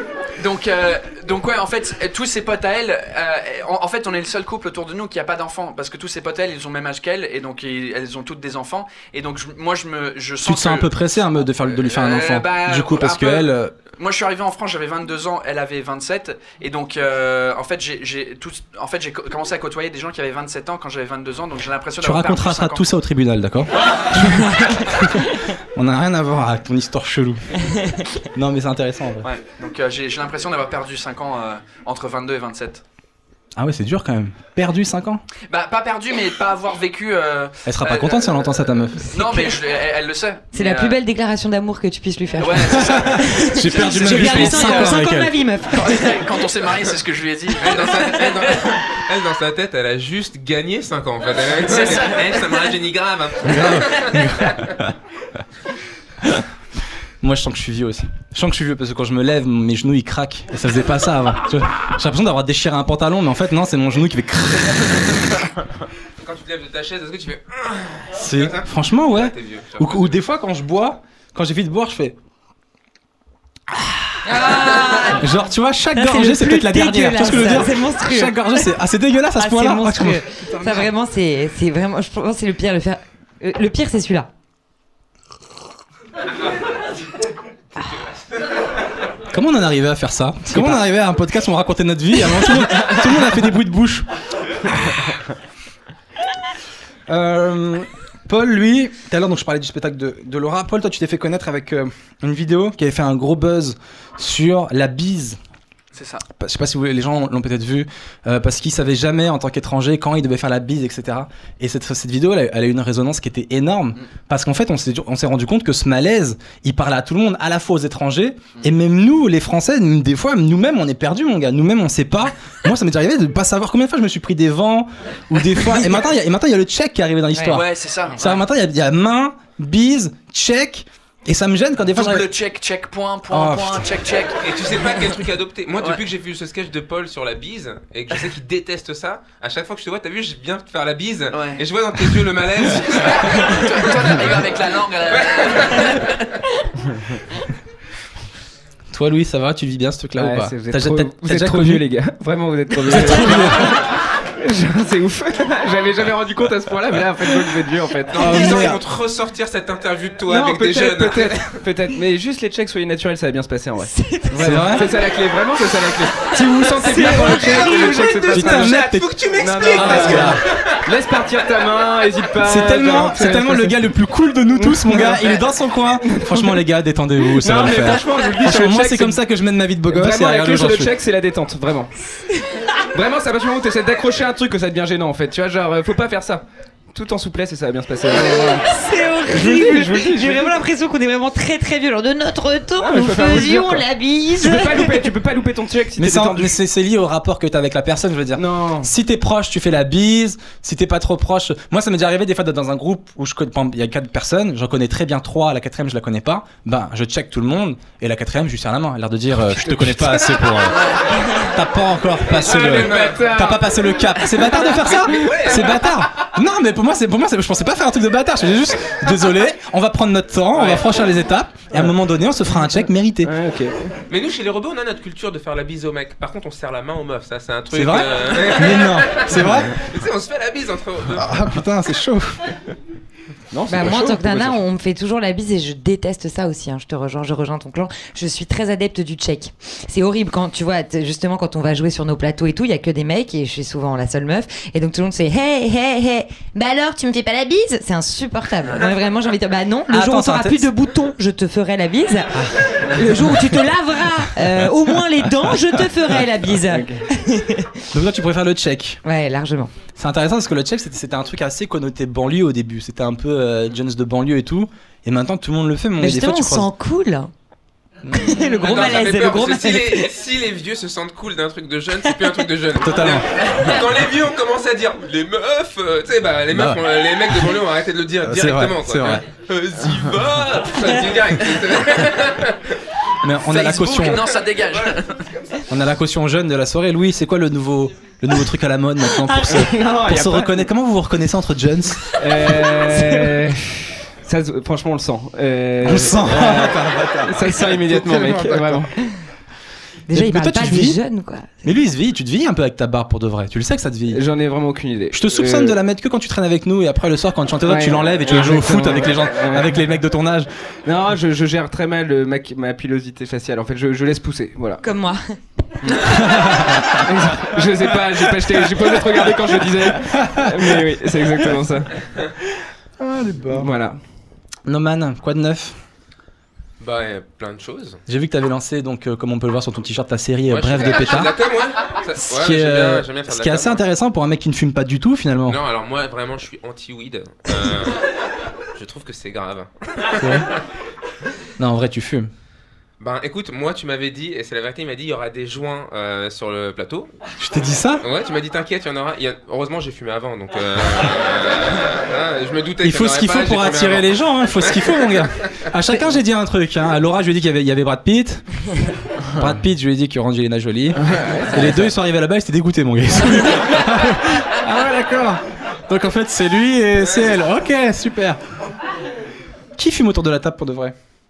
Donc, euh, donc ouais, en fait, euh, tous ses potes à elle, euh, en, en fait, on est le seul couple autour de nous qui a pas d'enfants, parce que tous ses potes à elle, ils ont le même âge qu'elle, et donc ils- elles ont toutes des enfants, et donc je- moi, je me, je sens Tu te sens que- un peu pressé hein, de, faire, de lui faire un Euh, enfant bah, Du coup, parce peu. qu'elle. Moi, je suis arrivé en France, j'avais 22 ans, elle avait 27, et donc, euh, en fait, j'ai, en fait, commencé à côtoyer des gens qui avaient 27 ans quand j'avais 22 ans, donc j'ai l'impression Tu raconteras ça, 5 ans. tout ça au tribunal, d'accord On n'a rien à voir avec ton histoire chelou. Non, mais c'est intéressant en vrai. Ouais, donc euh, j'ai, j'ai l'impression d'avoir perdu 5 ans euh, entre 22 et 27. Ah ouais, c'est dur quand même. Perdu 5 ans Bah, pas perdu, mais pas avoir vécu. euh, Elle sera pas Euh, contente si elle entend ça, ta meuf. Non, mais je- elle, elle le sait. C'est la plus euh, belle déclaration d'amour que tu puisses lui faire. Ouais, c'est ça. J'ai perdu c'est- ma j'ai vie perdu pendant cinq 5 ans, ans Cinq avec ans de ma vie, meuf. Quand on s'est mariés, c'est ce que je lui ai dit. Elle dans, sa, elle dans- elle, dans sa tête, elle a juste gagné 5 ans en fait. Elle ça. Elle, ça me rajeunit grave. hein. Moi, je sens que je suis vieux aussi. Je sens que je suis vieux parce que quand je me lève, mes genoux ils craquent. Et ça faisait pas ça avant. J'ai l'impression d'avoir déchiré un pantalon, mais en fait, non, c'est mon genou qui fait craquer. Quand tu te lèves de ta chaise, est-ce que tu fais. C'est- Franchement, ouais. Vieux. Ou, ou des fois, quand je bois, quand j'ai fini de boire, je fais. Genre, tu vois, chaque gorgée, c'est peut-être la dernière. Tu vois ce que je veux dire C'est monstrueux. Chaque gorgée, c'est. Ah, c'est dégueulasse à ce Ah, point-là c'est monstrueux. Ah, Ça vraiment, c'est c'est vraiment. Je pense que c'est le pire. Le faire. euh, Le pire, c'est celui-là. Comment on en est arrivé à faire ça Comment on est arrivé à un podcast où on racontait notre vie et tout, le monde, tout le monde a fait des bruits de bouche. Euh, Paul, lui, tout à l'heure, donc je parlais du spectacle de, de Laura. Paul, toi, tu t'es fait connaître avec euh, une vidéo qui avait fait un gros buzz sur la bise. C'est ça. Je sais pas si vous- les gens l'ont peut-être vu, euh, parce qu'ils savaient jamais en tant qu'étranger quand ils devaient faire la bise, etc. Et cette, cette vidéo, elle a, elle a eu une résonance qui était énorme, parce qu'en fait, on s'est rendu compte que ce malaise, il parlait à tout le monde, à la fois aux étrangers, et même nous, les Français, des fois, nous-mêmes, on est perdus, mon gars. Nous-mêmes, on sait pas. Moi, ça m'est déjà arrivé de pas savoir combien de fois je me suis pris des vents, ou des fois. Et maintenant, il y a- le check qui est arrivé dans l'histoire. Ouais, c'est ça. Ça, maintenant, il y y, a main, bise, check, et ça me gêne quand des fois. Double check, check, point, point, Oh, point, check, check. Et tu sais pas quel truc adopter. Moi, depuis Ouais. que j'ai vu ce sketch de Paul sur la bise, et que je sais qu'il déteste ça, à chaque fois que je te vois, t'as vu, je viens te faire la bise, Ouais. et je vois dans tes yeux le malaise. toi, t'arrives avec la langue. euh, Toi, Louis, ça va Tu vis bien ce truc-là Ouais, ou pas c'est- vous êtes trop, vous êtes vieux, les gars. Vraiment, vous êtes trop vieux. C'est ouf. J'avais jamais rendu compte à ce point-là, mais là, en fait, vous êtes vieux, en fait. Dans 10 ans, ils vont te ressortir cette interview de toi Non, avec des jeunes. peut-être, peut-être. Mais juste les checks soyez naturels, ça va bien se passer en vrai. C'est vrai C'est ça la clé, vraiment, c'est ça la clé. Si vous vous sentez bien dans le check, le check se passe bien. Faut que tu Non, m'expliques non, parce que. Laisse partir ta main, hésite pas. C'est tellement, c'est tellement le gars le plus cool de nous tous, mon gars. Il est dans son coin. Franchement, les gars, détendez-vous, ça Non, va mais le faire. franchement, je vous le dis, sur Franchement, le moi, c'est comme ça que je mène ma vie de beau gosse. Vraiment, la clé sur le check, c'est la détente, vraiment. Vraiment, c'est à partir du moment où d'accrocher un truc que ça devient gênant en fait. Tu vois, genre, euh, faut pas faire ça. Tout en souplesse et ça va bien se passer. C'est horrible. J'ai vraiment l'impression qu'on est vraiment très très vieux. Genre de notre temps, Ah, nous faisions la bise. tu peux pas louper, tu peux pas louper ton check si Mais t'es c'est lié au rapport que t'as avec la personne, je veux dire. Non. Si t'es proche, tu fais la bise. Si t'es pas trop proche, moi ça m'est déjà arrivé des fois d'être dans un groupe où je connais, il y a quatre personnes, j'en connais très bien trois, la quatrième je la connais pas. Ben je check tout le monde et la quatrième je lui serre la main, l'air de dire euh, je te connais pas assez pour. euh, T'as pas encore passé Ah, le. T'as pas passé le cap. C'est bâtard de faire ça C'est bâtard. Non mais pour moi c'est pour moi je pensais pas faire un truc de bâtard. Je disais juste désolé, on va prendre notre temps, on va franchir les étapes et à un moment donné on se fera un check mérité. Ouais, ok. Mais nous, chez les robots, on a notre culture de faire la bise aux mecs. Par contre, on serre la main aux meufs. Ça, c'est un truc. C'est vrai euh, Mais non, c'est vrai tu sais, on se fait la bise entre. Ah putain c'est chaud. Non, Bah, pas moi, en tant que nana, on me fait toujours la bise et je déteste ça aussi. hein. Je te rejoins, je rejoins ton clan. Je suis très adepte du check. C'est horrible quand tu vois, justement, quand on va jouer sur nos plateaux et tout, il y a que des mecs et je suis souvent la seule meuf. Et donc tout le monde c'est hey, hey, hey. Bah alors, tu me fais pas la bise? C'est insupportable. Vraiment, j'ai envie de dire, bah non, le Attends, jour où ça t'auras va plus de boutons, je te ferai la bise. Le jour où tu te laveras euh, au moins les dents, je te ferai la bise. Donc toi tu préfères le check? Ouais, largement. C'est intéressant parce que le check c'était c'était un truc assez connoté banlieue au début. C'était un peu euh, Jones de banlieue et tout. Et maintenant tout le monde le fait. Mais, Mais des fois justement, tu on se croises. sent cool. le gros Attends, ça malaise, fait le gros que malaise. si, les, si les vieux se sentent cool d'un truc de jeune, c'est plus un truc de jeune. Totalement. Quand les vieux ont commencé à dire les meufs, euh, tu sais, bah les Bah meufs, ont- les mecs de banlieue ont arrêté de le dire c'est vrai, directement. c'est vrai. Euh, Ziva Ça se dit direct. Mais on a la caution. non, ça dégage. On a la caution jeune de la soirée. Louis, c'est quoi le nouveau le nouveau truc à la mode maintenant pour se, Non, pour se pas- reconnaître Comment vous vous reconnaissez entre Jones? Euh, Ça, se- franchement, on le sent. Euh, On le sent. Ça se sent immédiatement, mec. Vraiment. Déjà, Mais il parle tu pas te des vis jeunes, quoi. Mais lui, il se vit. Tu te vis un peu avec ta barbe pour de vrai. Tu le sais que ça te vit. J'en ai vraiment aucune idée. Je te soupçonne Euh, de la mettre que quand tu traînes avec nous et après le soir quand tu chantes Ouais. tu l'enlèves et tu vas jouer au foot avec les gens, Ouais. avec les mecs de ton âge. Non, je, je gère très mal euh, ma, ma pilosité faciale. En fait, je, je laisse pousser. Voilà. Comme moi. je sais pas, j'ai pas acheté, j'ai pas osé te regarder quand je le disais. Mais oui, c'est exactement ça. Ah, les barres. Voilà. No man, quoi de neuf? Bah, plein de choses. J'ai vu que tu avais lancé, donc, euh, comme on peut le voir sur ton t-shirt, ta série euh, Ouais, Bref de pétard. la ouais. Ça- Ce ouais, qui est, bien- bien ce qui est assez ouais. intéressant pour un mec qui ne fume pas du tout finalement. Non, alors moi, vraiment, je suis anti-weed. Euh, je trouve que c'est grave. Non, en vrai, tu fumes. Ben écoute, moi tu m'avais dit, et c'est la vérité, il m'a dit il y aura des joints euh, sur le plateau. Je t'ai dit ça? Ouais, tu m'as dit t'inquiète, il y en aura. Il y a- Heureusement, j'ai fumé avant, donc. euh, euh, je me doutais. Il faut ce qu'il faut pour attirer les gens, hein. il faut ce qu'il faut, mon gars. À chacun, j'ai dit un truc. Hein. À Laura, je lui ai dit qu'il y avait, il y avait Brad Pitt. Brad Pitt, je lui ai dit qu'il y aurait Angelina Jolie. Et les deux, ils sont arrivés là-bas, ils étaient dégoûtés, mon gars. Ah ouais, d'accord. Donc en fait, c'est lui et c'est elle. Ok, super. Qui fume autour de la table pour de vrai?